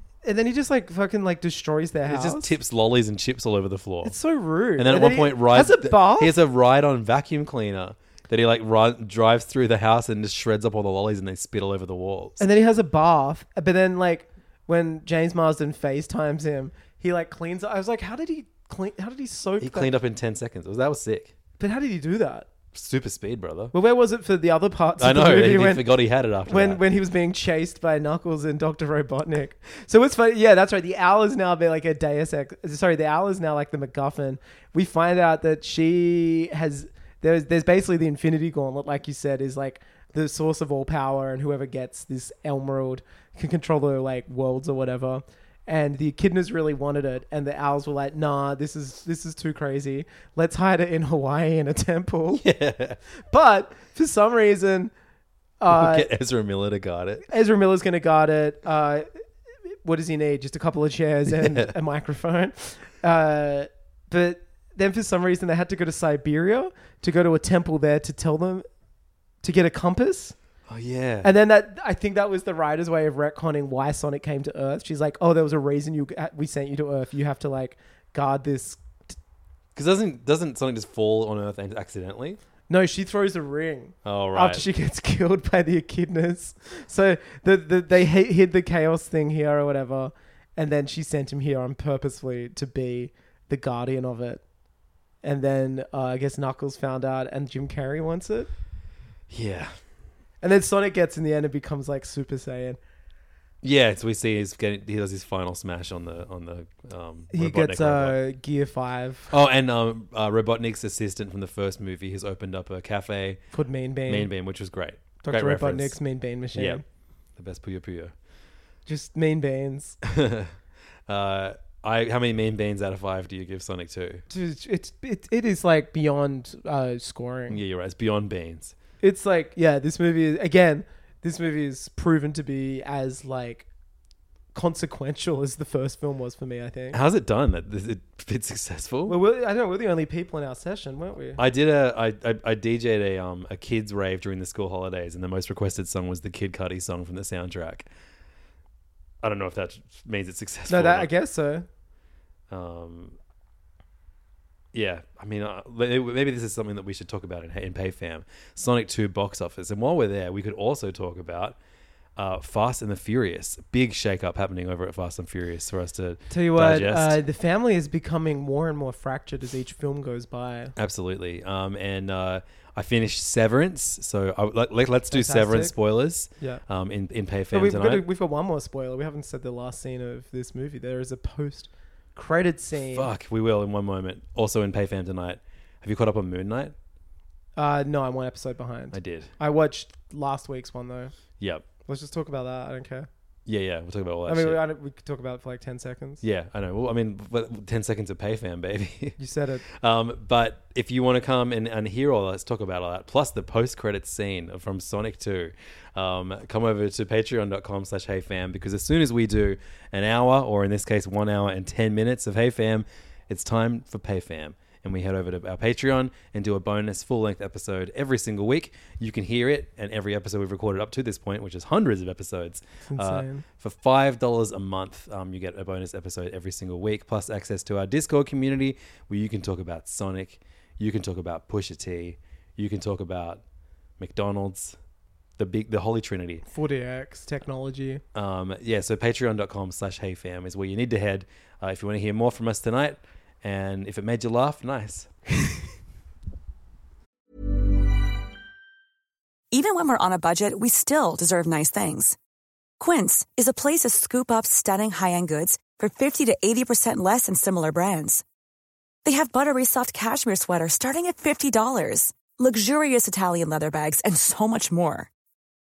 and then he just like fucking like destroys their he house. just tips lollies and chips all over the floor. It's so rude. and then at one he point, rides has a bath. he has a ride on vacuum cleaner that he like run, drives through the house and just shreds up all the lollies and they spit all over the walls. and then he has a bath. But then like when James Marsden FaceTimes him, he like cleans. I was like, how did he clean? How did he soak? he cleaned up in ten seconds. It was- That was sick. But how did he do that? Super speed, brother. Well, where was it for the other parts? I of the know. and movie He when- forgot he had it after when that. when he was being chased by Knuckles and Doctor Robotnik. So what's funny? Yeah, that's right. The owl is now be like a Deus Ex. Sorry, the owl is now like the MacGuffin. We find out that she has there's there's basically the Infinity Gauntlet, like you said, is like the source of all power, and whoever gets this Emerald can control the like worlds or whatever. And the echidnas really wanted it, and the owls were like, "Nah, this is this is too crazy. Let's hide it in Hawaii in a temple." But for some reason, Uh, Get Ezra Miller to guard it. Ezra Miller's going to guard it. Uh, what does he need? Just a couple of chairs and a microphone. Uh, but then for some reason they had to go to Siberia to go to a temple there to tell them to get a compass. Oh yeah. And then that I think that was the writer's way of retconning why Sonic came to Earth. She's like, "Oh, there was a reason you we sent you to Earth. You have to like guard this." Because doesn't doesn't Sonic just fall on Earth and accidentally? No, she throws a ring. Oh right. after she gets killed by the echidnas. So the, the they hid, hid the chaos thing here or whatever, and then she sent him here on purposefully to be the guardian of it. And then uh, I guess Knuckles found out, and Jim Carrey wants it. yeah. And then Sonic gets in the end and becomes like Super Saiyan. Yeah, so we see he's getting he does his final smash on the on the um He Robotnik robot. gets uh, Gear Five Oh, and um, uh, Robotnik's assistant from the first movie has opened up a cafe, called Mean Bean. Mean Bean, which was great. Dr. great Robotnik's reference. Mean Bean machine. Yeah, the best Puyo Puyo. Just Mean Beans. Uh, I how many Mean Beans out of five do you give Sonic Two? Dude, it's it, it is like beyond uh, scoring. Yeah, you're right. It's beyond beans. it's like yeah this movie is again this movie is proven to be as like consequential as the first film was for me i think How's it done? That is it been successful? well we're, i don't know we're the only people in our session weren't we I did a I, I I DJ'd a um a kids rave during the school holidays, and the most requested song was the Kid Cudi song from the soundtrack. I don't know if that means it's successful. no or that not. i guess so Um, yeah, I mean, uh, may- maybe this is something that we should talk about in, in PayFam. Sonic 2 box office. And while we're there, we could also talk about uh, Fast and the Furious. Big shakeup happening over at Fast and Furious for us to tell you what digest. uh, the family is becoming more and more fractured as each film goes by Absolutely. Um, and uh, I finished Severance. So I, let, let, let's do Fantastic. Severance spoilers Yeah. um, in, in But PayFam we've, tonight. got a, we've got one more spoiler we haven't said the last scene of this movie there is a post credit scene Fuck, we will in one moment. Also in PayFam tonight. Have you caught up on Moon Knight? uh no i'm one episode behind I did. I watched last week's one though Yep. let's just talk about that i don't care Yeah, yeah. We'll talk about all that I mean, Oh, shit. we, I don't- we could talk about it for like 10 seconds. Yeah, I know. Well, I mean, but 10 seconds of PayFam, baby. You said it. um, but if you want to come and, and hear all that, let's talk about all that, plus the post-credits scene from Sonic 2, um, come over to patreon.com slash HeyFam because as soon as we do an hour, or in this case, one hour and 10 minutes of HeyFam, it's time for PayFam. And we head over to our Patreon and do a bonus full length episode every single week. You can hear it and every episode we've recorded up to this point, which is hundreds of episodes. Uh, insane. for five dollars a month, um, you get a bonus episode every single week, plus access to our Discord community where you can talk about Sonic, you can talk about Pusha T, you can talk about McDonald's, the big, the Holy Trinity. 4DX technology. Um, yeah, so patreon.com slash heyfam is where you need to head uh, if you want to hear more from us tonight. And if it made you laugh, nice. Even when we're on a budget, we still deserve nice things. Quince is a place to scoop up stunning high-end goods for 50 to 80% less than similar brands. They have buttery soft cashmere sweaters starting at $50, luxurious Italian leather bags, and so much more.